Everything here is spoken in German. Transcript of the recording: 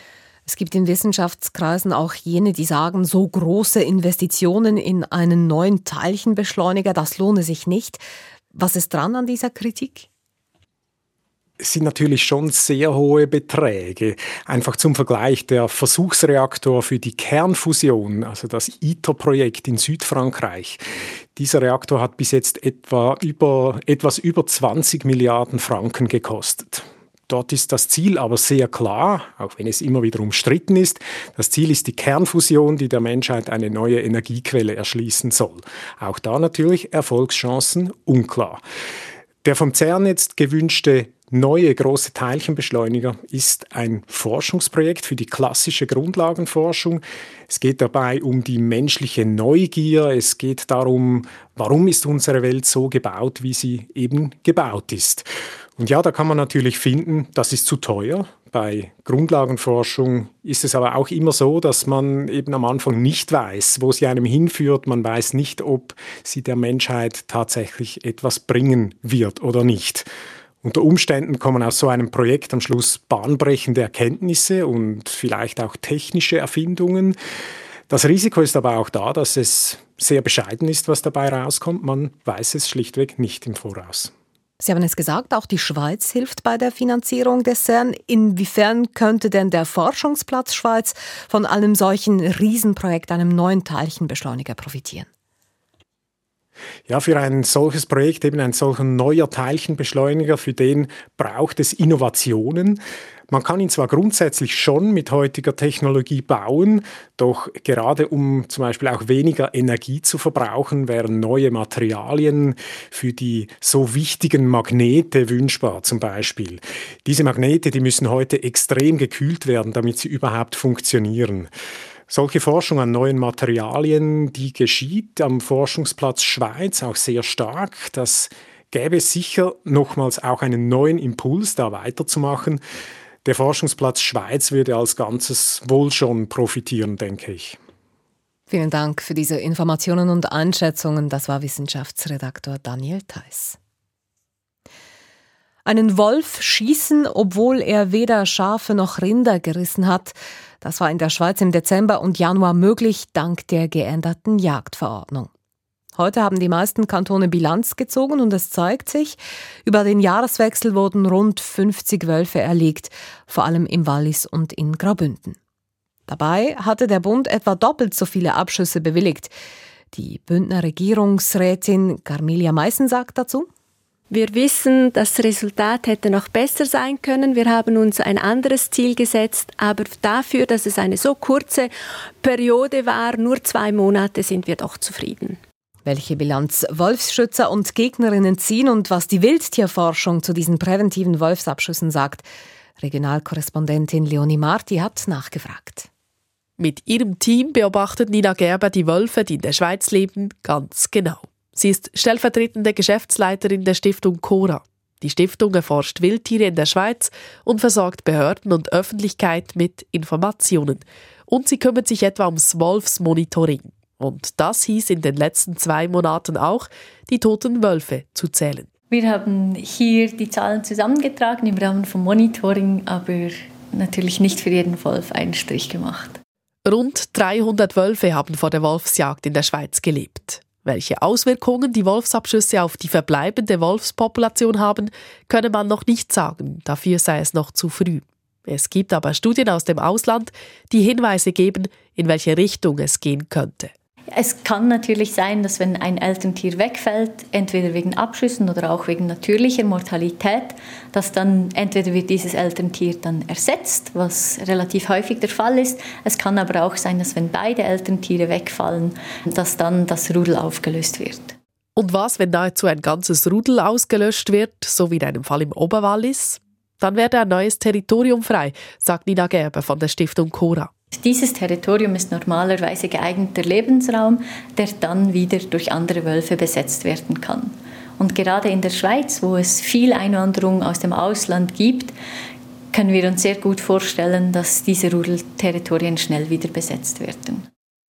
Es gibt in Wissenschaftskreisen auch jene, die sagen, so große Investitionen in einen neuen Teilchenbeschleuniger, das lohne sich nicht. Was ist dran an dieser Kritik? Es sind natürlich schon sehr hohe Beträge. Einfach zum Vergleich, der Versuchsreaktor für die Kernfusion, also das ITER-Projekt in Südfrankreich, dieser Reaktor hat bis jetzt etwa über, etwas über 20 Milliarden Franken gekostet. Dort ist das Ziel aber sehr klar, auch wenn es immer wieder umstritten ist. Das Ziel ist die Kernfusion, die der Menschheit eine neue Energiequelle erschließen soll. Auch da natürlich Erfolgschancen unklar. Der vom CERN jetzt gewünschte neue große Teilchenbeschleuniger ist ein Forschungsprojekt für die klassische Grundlagenforschung. Es geht dabei um die menschliche Neugier. Es geht darum, warum ist unsere Welt so gebaut, wie sie eben gebaut ist. Und ja, da kann man natürlich finden, das ist zu teuer. Bei Grundlagenforschung ist es aber auch immer so, dass man eben am Anfang nicht weiß, wo sie einem hinführt. Man weiß nicht, ob sie der Menschheit tatsächlich etwas bringen wird oder nicht. Unter Umständen kommen aus so einem Projekt am Schluss bahnbrechende Erkenntnisse und vielleicht auch technische Erfindungen. Das Risiko ist aber auch da, dass es sehr bescheiden ist, was dabei rauskommt. Man weiß es schlichtweg nicht im Voraus. Sie haben es gesagt, auch die Schweiz hilft bei der Finanzierung des CERN. Inwiefern könnte denn der Forschungsplatz Schweiz von einem solchen Riesenprojekt, einem neuen Teilchenbeschleuniger profitieren? Ja, für ein solches Projekt, eben ein solcher neuer Teilchenbeschleuniger, für den braucht es Innovationen. Man kann ihn zwar grundsätzlich schon mit heutiger Technologie bauen, doch gerade um zum Beispiel auch weniger Energie zu verbrauchen, wären neue Materialien für die so wichtigen Magnete wünschbar zum Beispiel. Diese Magnete, die müssen heute extrem gekühlt werden, damit sie überhaupt funktionieren. Solche Forschung an neuen Materialien, die geschieht am Forschungsplatz Schweiz auch sehr stark. Das gäbe sicher nochmals auch einen neuen Impuls, da weiterzumachen. Der Forschungsplatz Schweiz würde als Ganzes wohl schon profitieren, denke ich. Vielen Dank für diese Informationen und Einschätzungen. Das war Wissenschaftsredaktor Daniel Theiss. Einen Wolf schießen, obwohl er weder Schafe noch Rinder gerissen hat. Das war in der Schweiz im Dezember und Januar möglich dank der geänderten Jagdverordnung. Heute haben die meisten Kantone Bilanz gezogen und es zeigt sich, über den Jahreswechsel wurden rund 50 Wölfe erlegt, vor allem im Wallis und in Graubünden. Dabei hatte der Bund etwa doppelt so viele Abschüsse bewilligt. Die Bündner Regierungsrätin Carmelia Meissen sagt dazu, wir wissen, das Resultat hätte noch besser sein können. Wir haben uns ein anderes Ziel gesetzt, aber dafür, dass es eine so kurze Periode war, nur zwei Monate, sind wir doch zufrieden. Welche Bilanz Wolfsschützer und Gegnerinnen ziehen und was die Wildtierforschung zu diesen präventiven Wolfsabschüssen sagt, Regionalkorrespondentin Leonie Marti hat nachgefragt. Mit ihrem Team beobachtet Nina Gerber die Wölfe, die in der Schweiz leben, ganz genau. Sie ist stellvertretende Geschäftsleiterin der Stiftung Cora. Die Stiftung erforscht Wildtiere in der Schweiz und versorgt Behörden und Öffentlichkeit mit Informationen. Und sie kümmert sich etwa ums Wolfsmonitoring. Und das hieß in den letzten zwei Monaten auch, die toten Wölfe zu zählen. Wir haben hier die Zahlen zusammengetragen im Rahmen vom Monitoring, aber natürlich nicht für jeden Wolf einen Strich gemacht. Rund 300 Wölfe haben vor der Wolfsjagd in der Schweiz gelebt. Welche Auswirkungen die Wolfsabschüsse auf die verbleibende Wolfspopulation haben, könne man noch nicht sagen, dafür sei es noch zu früh. Es gibt aber Studien aus dem Ausland, die Hinweise geben, in welche Richtung es gehen könnte. Es kann natürlich sein, dass wenn ein Elterntier wegfällt, entweder wegen Abschüssen oder auch wegen natürlicher Mortalität, dass dann entweder wird dieses Elterntier dann ersetzt, was relativ häufig der Fall ist. Es kann aber auch sein, dass wenn beide Elterntiere wegfallen, dass dann das Rudel aufgelöst wird. Und was, wenn nahezu ein ganzes Rudel ausgelöscht wird, so wie in einem Fall im Oberwallis? Dann werde ein neues Territorium frei, sagt Nina Gerber von der Stiftung Cora. Dieses Territorium ist normalerweise geeigneter Lebensraum, der dann wieder durch andere Wölfe besetzt werden kann. Und gerade in der Schweiz, wo es viel Einwanderung aus dem Ausland gibt, können wir uns sehr gut vorstellen, dass diese Rudelterritorien schnell wieder besetzt werden.